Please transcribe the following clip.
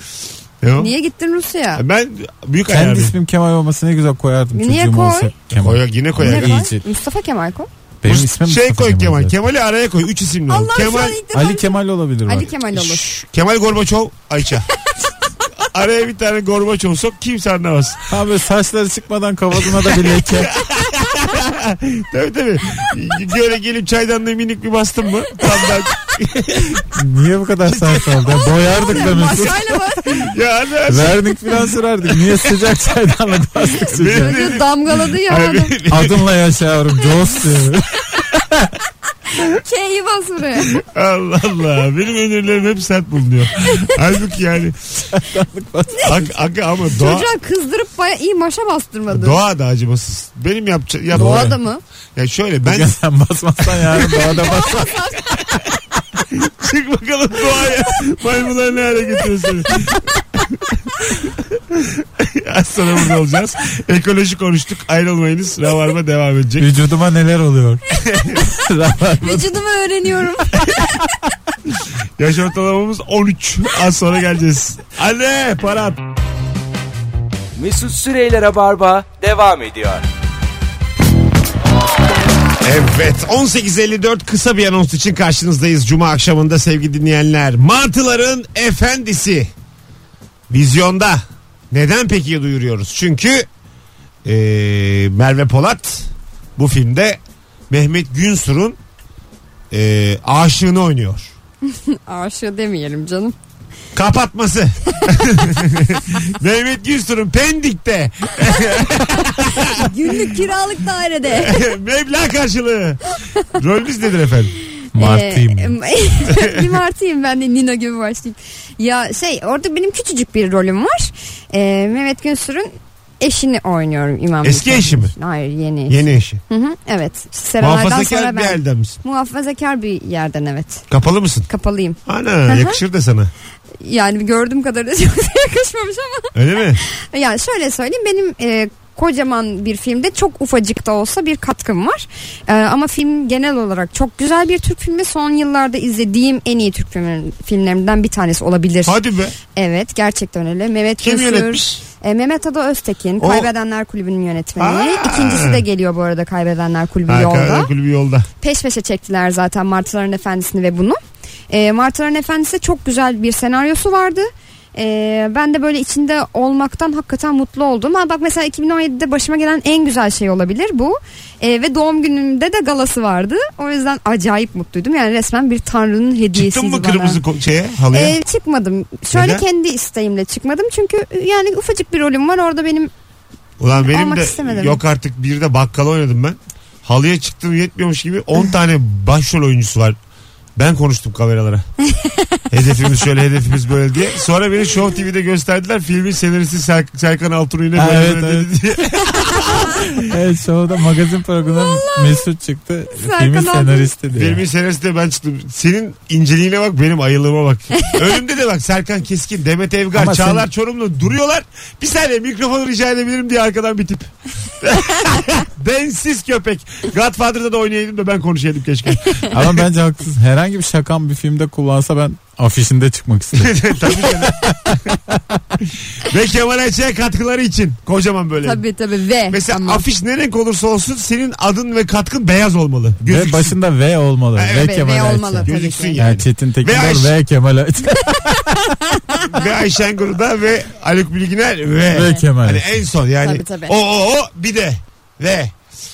Ne o? Niye gittin Rusya? Ben büyük Kendi ayarlıyım. ismim Kemal olması ne güzel koyardım. E, Niye çocuğum koy? olsa Kemal. Koy, yine koy. Ne Ama yani. koy? iyice- Mustafa Kemal koy. Benim ismim şey Mustafa koy Kemal. zaten. Kemal'i araya koy. Üç isimli. ol. Allah şu Kemal, an ilk defa- Ali Kemal olabilir bak. Ali Kemal olur. Şşş, Kemal Gorbaçov Ayça. araya bir tane Gorbaçov sok kimse anlamaz. Ha böyle saçları çıkmadan kafasına da bir leke. Tabii tabii. Böyle gelip çaydanlığı minik bir bastın mı? Tam ben... Niye bu kadar saç oldu? ya? Boyardık da Mesut. Başkayla bak. ya anne. Vernik filan sürerdik. Niye sıcak çaydanla bastık sıcak? Çocuğu damgaladı ya Ay, adam. benim- Adınla yaşa yavrum. Joss diye. K'yi bas buraya. Allah Allah. Benim önerilerim hep sert bulunuyor. Halbuki yani. Ak, ak, ama doğa, Çocuğa kızdırıp baya iyi maşa bastırmadı. doğa da acımasız. Benim yapacağım. Yap, Doğa da mı? Ya şöyle Bugün ben sen basmazsan yarın doğada bas. çık bakalım doğaya. Maymunlar ne hale getiriyor seni. Az sonra burada olacağız. Ekoloji konuştuk. Ayrılmayınız. Ravarma devam edecek. Vücuduma neler oluyor? Vücudumu öğreniyorum. Yaş ortalamamız 13. Az sonra geleceğiz. Anne para at. Mesut Süreyler'e barba devam ediyor. Evet 18.54 kısa bir anons için karşınızdayız. Cuma akşamında sevgili dinleyenler. Martıların efendisi. Vizyonda. Neden peki duyuruyoruz? Çünkü eee, Merve Polat bu filmde Mehmet Günsur'un eee aşığını oynuyor. Aşağı demeyelim canım. Kapatması. Mehmet Günsur'un Pendik'te Günlük kiralık dairede. meblağ karşılığı. Rolünüz nedir efendim? Martıyım. Ee, bir martıyım ben de Nino gibi başlayayım. Ya şey orada benim küçücük bir rolüm var. Ee, Mehmet Günsür'ün eşini oynuyorum İmam Eski Hüseyin. eşi mi? Hayır yeni eşi. Yeni eşi. Hı hı, evet. Serenay'dan Muhafazakar Ee, bir sonra ben. elden misin? Muhafazakar bir yerden evet. Kapalı mısın? Kapalıyım. Ana hı. yakışır da sana. Yani gördüğüm kadarıyla çok da yakışmamış ama. Öyle mi? Yani şöyle söyleyeyim benim e, kocaman bir filmde çok ufacık da olsa bir katkım var. E, ama film genel olarak çok güzel bir Türk filmi. Son yıllarda izlediğim en iyi Türk filmi- filmlerinden bir tanesi olabilir. Hadi be. Evet gerçekten öyle. Mehmet Kim Günsür, yönetmiş? e, Mehmet Ada Öztekin, O- Kaybedenler Kulübü'nün yönetmeni. Aa. İkincisi de geliyor bu arada Kaybedenler Kulübü Ha, yolda. Karadağ Kulübü yolda. Peş peşe çektiler zaten Martıların Efendisi'ni ve bunu. E, Martıların Efendisi çok güzel bir senaryosu vardı. E, ben de böyle içinde olmaktan hakikaten mutlu oldum. Ha bak mesela 2017'de başıma gelen en güzel şey olabilir bu. E, ve doğum günümde de galası vardı. O yüzden acayip mutluydum. Yani resmen bir tanrının hediyesiydi Çıktın mı bana. kırmızı ko- şeye halıya? Ee, çıkmadım. Şöyle Neden? kendi isteğimle çıkmadım. Çünkü e, yani ufacık bir rolüm var. Orada benim Ulan benim almak de istemedim. yok artık bir de bakkala oynadım ben. Halıya çıktım yetmiyormuş gibi 10 tane başrol oyuncusu var. Ben konuştum kameralara. hedefimiz şöyle hedefimiz böyle diye. Sonra beni Show TV'de gösterdiler. Filmin senaristi Ser- Serkan Altun'u yine Ha, böyle evet, dedi evet. diye. Evet şovda magazin programı Mesut çıktı. Serkan Filmin abi. senaristi diye. Filmin senaristi de ben çıktım. Senin inceliğine bak benim ayılığıma bak. Önümde de bak Serkan Keskin, Demet Evgar, Ama Çağlar sen- Çorumlu duruyorlar. Bir saniye mikrofonu rica edebilirim diye arkadan bir tip. Densiz köpek. Godfather'da da oynayaydım da ben konuşaydım keşke. Ama bence haksız. Herhangi bir şakam bir filmde kullansa ben afişinde çıkmak isterim. Tabii canım. Ve Kemal Ayça'ya katkıları için. Kocaman böyle. tabii tabii ve Mesela ama afiş ne renk olursa olsun senin adın ve katkın beyaz olmalı. Ve Gözüksün. başında V olmalı. Ha, v evet, ve Kemal ve Ayça. olmalı tabii Gözüksün ki. Ee, ya. Yani Çetin Ve Tekindor Ayşe- ve, Kemal Ayça. ve Ayşen Guruda ve Haluk Bilginer ve. ve Kemal Hani Ayça. en son yani. Tabii, tabii. O o o bir de ve